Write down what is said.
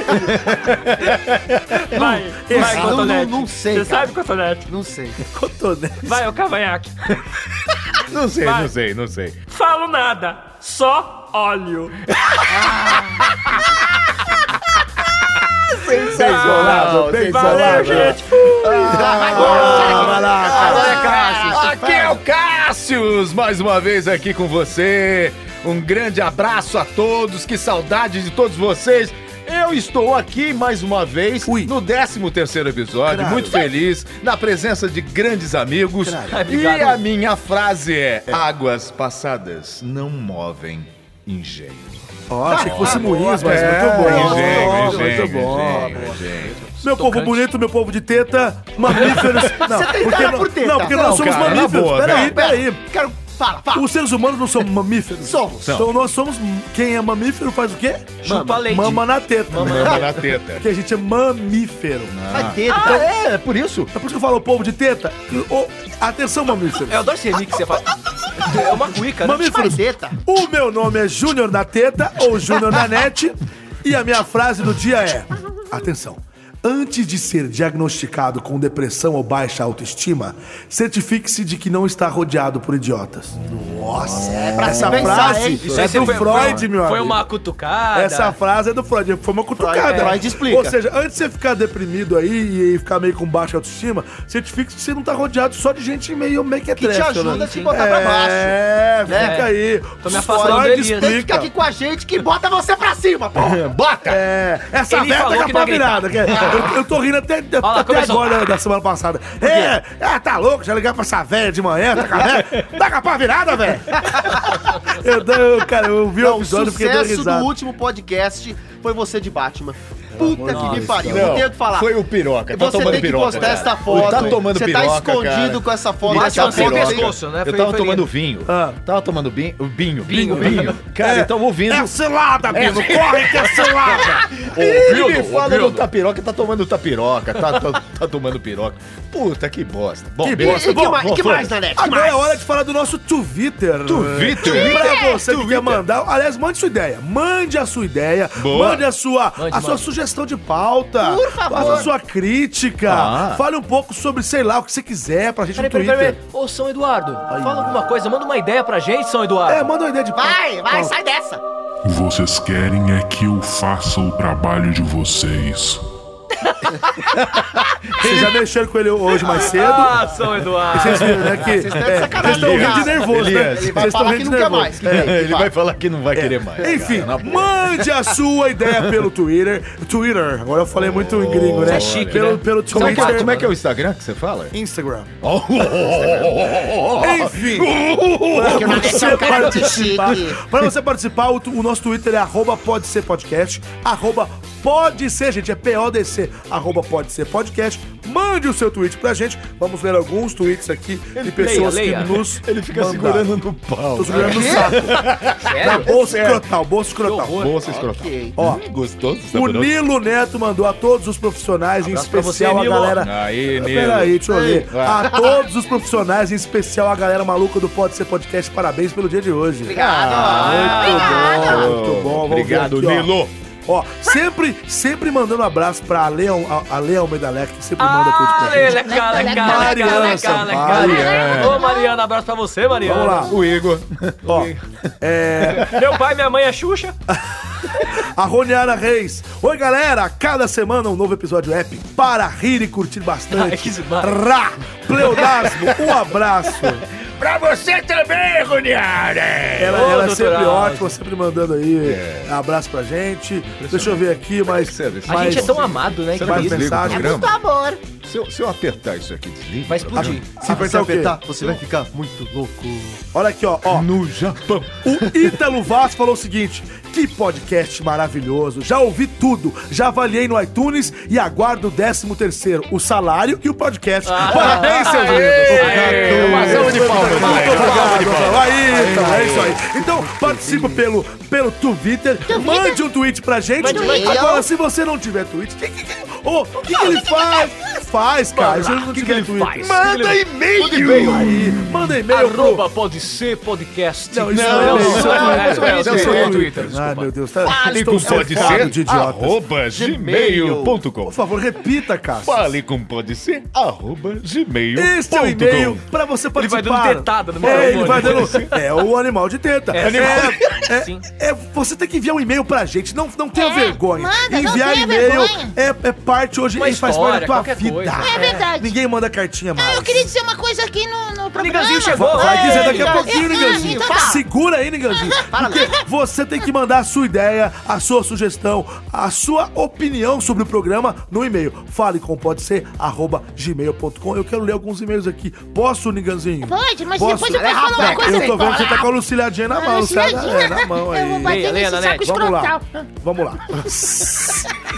vai, vai, não- Cotonete. não- não sei, Você cara. sabe, Cotonete? Não sei. Cotonete. Vai, ô cavanhaque. Não sei, Vai. não sei, não sei. Falo nada, só óleo. Sensacional, Valeu, gente. Vai lá, cara. Aqui é o Cássius, mais uma vez aqui com você. Um grande abraço a todos, que saudade de todos vocês. Eu estou aqui mais uma vez Ui. no 13 terceiro episódio, Claro. muito feliz, na presença de grandes amigos. E Obrigado. a minha frase é: águas passadas não movem engenho. Ó, achei que fosse moinhos, mas é. engenho, muito bom. engenho, Muito bom. engenho, engenho. Meu povo bonito, meu povo de teta, mamíferos. Não, Você tem porque teta não- por teta. Não, porque nós Não, somos cara, na mamíferos. boa, Peraí, velho. peraí. Quero. Fala, fala. Os seres humanos não são mamíferos? Somos. Então nós somos. Quem é mamífero faz o quê? Chupa leite. Mama na teta. Mama na teta. Porque a gente é mamífero. Vai ter. Então, é, é por isso. É por isso que eu falo povo de teta. Ô, atenção, mamíferos. É, Eu adoro esse remix que você faz. É uma cuica, né? Mamíferos. teta. O meu nome é Júnior da Teta ou Júnior da Net. E a minha frase do dia é: Atenção. Antes de ser diagnosticado com depressão ou baixa autoestima, certifique-se de que não está rodeado por idiotas. Nossa, é pra essa se pensar, frase hein? é do foi- Freud, foi, meu Foi amigo. uma cutucada. Essa frase é do Freud, foi uma cutucada. Ah, Freud- é. Freud explica. Ou seja, antes de você ficar deprimido aí e ficar meio com baixa autoestima, certifique-se que você não tá rodeado só de gente meio Que mequetrefe. né? te ajuda a te botar pra baixo. É, né? fica aí. Tô me afastando Freud deles, né? Tem que ficar aqui com a gente que bota você pra cima, pô. Bota! É, essa Ele aberta falou com a que não ia pá virada. que é- Eu, eu tô rindo até, lá, até começou. agora né, da- da semana passada. É, ah, tá louco? Já ligar pra essa velha de manhã, tá com a véia? Tá com a pá virada, velho? eu, dou- eu, cara, eu vi o Não, o episódio e fiquei dando É um sucesso do risada. último podcast foi você de Batman. Puta que me pariu, Não, não tenho o que falar. Foi o É piroca, tá você tomando tem que piroca. postar cara. essa foto. Tá tomando Você tá piroca, escondido cara. com essa foto. é Vira Bate essa no seu piroca. pescoço, né? Eu Foi- tava foi tomando lindo. vinho. Ah. Tava tomando bin- binho. Binho, binho. Cara, então ouvindo. É cilada, Bino, corre que é cilada! Ele me Bildo, ô, fala do Bildo. tapiroca, tá tomando tapiroca, tá, tá, tá tomando piroca. Puta que bosta. Bom, Que beleza. E, e que, Bom, mais, bom, que mais, foda-se. Nanete? Que Agora é mais? hora de falar do nosso Twitter. Twitter. Pra você que Twitter. quer mandar. Aliás, mande sua ideia. Mande a sua ideia. Boa. Mande a sua, Mande, a sua mande. sugestão de pauta. Por favor. Faça a sua crítica. Ah. Fale um pouco sobre, sei lá, o que você quiser pra gente Peraí, no peraí, Twitter. peraí. Ô, São Eduardo, fala alguma coisa, manda uma ideia pra gente, São Eduardo. É, manda uma ideia de pauta. Vai, vai, Pauta. sai dessa. Vocês querem é que eu faça o trabalho de vocês. Vocês já mexeram com ele hoje mais cedo. Ah, São Eduardo. é Vocês viram, né? Que, estão de é, sacanagem, vocês estão rindo de Elias. nervoso, né? Elias. Ele Vocês vai estão falar rindo que de não quer nervoso. É, mais. que vem, É, Ele que vai falar que não vai querer mais. Enfim, cara, na boa. mande a sua ideia pelo Twitter. Twitter. Agora eu falei muito em gringo, né? É chique, pelo, né? pelo Como é, que é, Twitter. como é que é o Instagram que você fala? Instagram. Oh, Enfim. Porque o Pra Nanete é você um cara muito participar, chique. pra você participar, o, tu- o nosso Twitter é arroba pode ser podcast, arroba pode ser, gente, é PODC, arroba pode ser podcast. Mande o seu tweet pra gente, vamos ler alguns tweets aqui de pessoas leia, leia. que nos Ele fica mandaram. segurando no pau. Tô segurando no saco. Na Sério? bolsa escrotal, bolsa escrotal. horror. Bolsa escrotal. Ok. Ó, gostoso. O saboroso. Nilo Neto mandou a todos os profissionais, em Abraço pra especial você, a Nilo. galera. Aí, Nilo. Peraí, deixa eu Ah, ler. vai. A todos os profissionais, em especial a galera maluca do Pode Ser Podcast, parabéns pelo dia de hoje. Obrigado. Ah, Muito bom, vamos ver Obrigado, aqui, ó. Nilo. Ó, sempre, sempre mandando um abraço pra Leon, a, a Leon Medalec, que sempre Ah, manda tudo pra gente. Olha, cara, cara, cara, Mariana, cara, cara. Mariana. Ô, Mariana, abraço pra você, Mariana. Vamos lá. O Igor. Ó, é, Meu pai, minha mãe é Xuxa. a Roniara Reis. Oi, galera. Cada semana um novo episódio épico para rir e curtir bastante. Ai, que demais. Rá, pleonasmo, um abraço. Pra você também, Runiara. Ela, Ô, ela é doutor sempre Aldo. ótima, sempre mandando aí abraço pra gente. Deixa eu ver aqui, mas... Sério, isso A gente é mas- tão amado, né? Você Que não mais desliga isso. o mensagem. né? programa? É amor. Se eu, se eu apertar isso aqui, desliga. Vai explodir. Se você o quê? apertar, você vai ficar muito louco. Olha aqui, ó. ó. No Japão. O Ítalo Vaz falou o seguinte: que podcast maravilhoso. Já ouvi tudo, já avaliei no iTunes e aguardo o 13 terceiro, o salário e o podcast. Parabéns, seus Aê! É, Uma salva de palmas, moleque. Muito obrigado, Ítalo. Aí, Ítalo, é isso aí. Então, participe pelo, pelo Twitter, mande um tweet pra gente. Agora, se você não tiver tweet, o que, que, que- ô, que que ele faz? Faz, cara. Se ele não que que tiver ele tweet, faz? Manda e-mail. aí, manda e-mail pro Arroba pode ser podcast. Não, isso Não, não, não, isso não, não, é, isso não, é, isso é, não, é, isso é não. Twitter, Ah, desculpa. meu Deus, tá. Fale estou com pode cercado ser, de idiotas. arroba gmail.com. Por favor, repita, Cássio. Fale com pode ser, arroba gmail.com. Este é o e-mail pra você participar. vai dando tetada no É, ele microfone. vai dando... É o animal de teta. É, animal- Sim. é, é- você tem que enviar um e-mail pra gente. Não, não tenha É, vergonha. manda, não enviar tenha e-mail vergonha. é, é parte hoje, Uma ele faz parte da história, tua qualquer vida. coisa. né? É verdade. Ninguém manda cartinha mais. Ah, eu queria dizer uma coisa aqui no, no programa. Niganzinho chegou. Vai Ei, dizer daqui a Niganzinho. pouquinho, Ah, Niganzinho. então tá. Segura aí, Niganzinho. Porque você tem que mandar a sua ideia, a sua sugestão, a sua opinião sobre o programa no e-mail. Fale com pode ser arroba gmail.com. Eu quero ler alguns e-mails aqui. Posso, Niganzinho? Pode, mas Posso? depois eu É posso falar uma rápido. coisa. Eu tô vendo que você tá com a lucilhadinha na mão. Lucilhadinha é, na mão aí. Ah, Eu vou Leia, leia, bater nesse saco Nanete, Vamos lá. escrotal. Vamos lá.